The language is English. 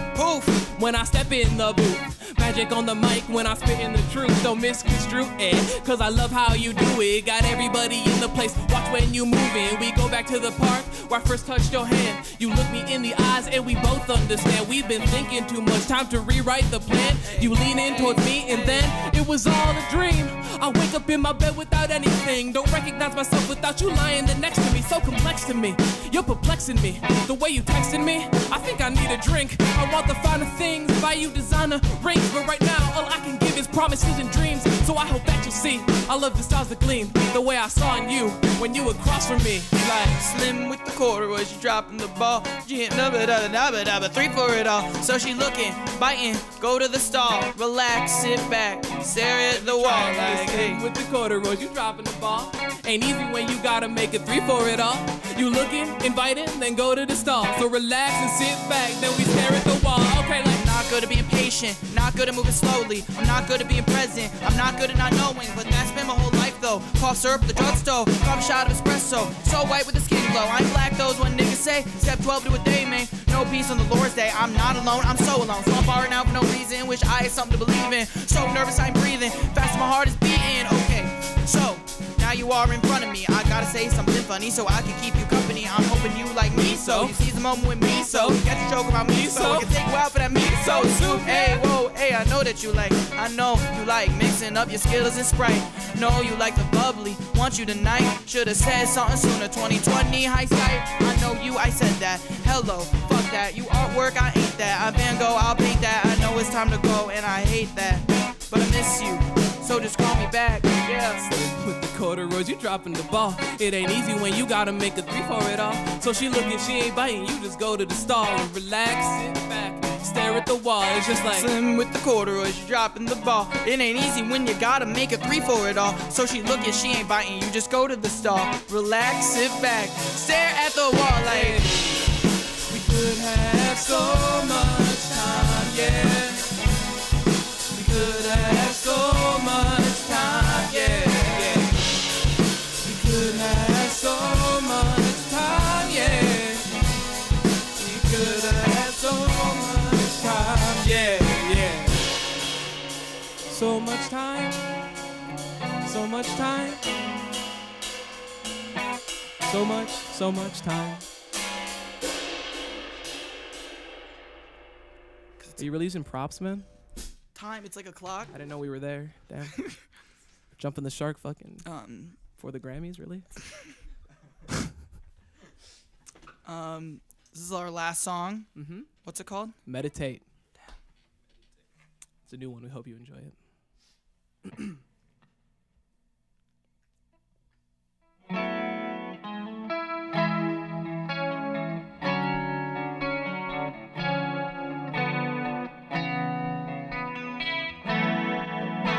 poof when I step in the booth. Magic on the mic when I spit in the truth. Don't misconstrue it, cause I love how you do it. Got everybody in the place, when you moving. We go back to the park where I first touched your hand. You look me in the eyes and we both understand. We've been thinking too much, time to rewrite the plan. You lean in towards me and then it was all a dream. I wake up in my bed without anything. Don't recognize myself without you lying there next to me. So complex to me, you're perplexing me. The way you texting me, I think I need a drink. I want the finer things, buy you designer rings. But right now, all I can give is promises and dreams. So I hope that you see, I love the stars that gleam. The way I saw in you when you were across from me. Like Slim with the corduroys, she dropping the ball. She hitting da da da da da three for it all. So she looking, biting, go to the stall, relax, sit back, stare at the wall like hey. with the corduroys, you dropping the ball. Ain't easy when you gotta make a three for it all. You looking, inviting, then go to the stall. So relax and sit back, then we stare at the wall. Not good at being patient, not good at moving slowly. I'm not good at being present, I'm not good at not knowing. But that's been my whole life though. Cough syrup, at the drugstore, coffee shot of espresso. So white with the skin glow. I'm black, those when niggas say. Step 12 to a day, man. No peace on the Lord's day. I'm not alone, I'm so alone. So I'm barring out for no reason. Wish I had something to believe in. So nervous, I'm breathing. Fast, my heart is beating. Now you are in front of me. I gotta say something funny so I can keep you company. I'm hoping you like me, so you seize the moment with me, so you get to joke about me, so I can take you out for that meat. So soup, hey, whoa, hey, I know that you like. I know you like mixing up your Skittles and Sprite. Know you like the bubbly. Want you tonight. Should've said something sooner. 2020 hindsight. I know you. I said that. Hello, fuck that. You artwork, I ain't that. I Van Gogh, I'll paint that. I know it's time to go, and I hate that. But I miss you. So just call me back. Yeah. Corduroys, you dropping the ball. It ain't easy when you gotta make a three for it all. So she looking, she ain't biting. You just go to the stall and relax, sit back, stare at the wall. It's just like Slim with the corduroys, you dropping the ball. It ain't easy when you gotta make a three for it all. So she looking, she ain't biting. You just go to the stall, relax, sit back, stare at the wall like. we could have so much time, yeah. We could have so much So much time, so much time. So much, so much time. Are you really using props, man? Time, it's like a clock. I didn't know we were there. Damn. Jumping the shark fucking Um, for the Grammys, really? um, this is our last song. Mm-hmm. What's it called? Meditate. It's a new one. We hope you enjoy it.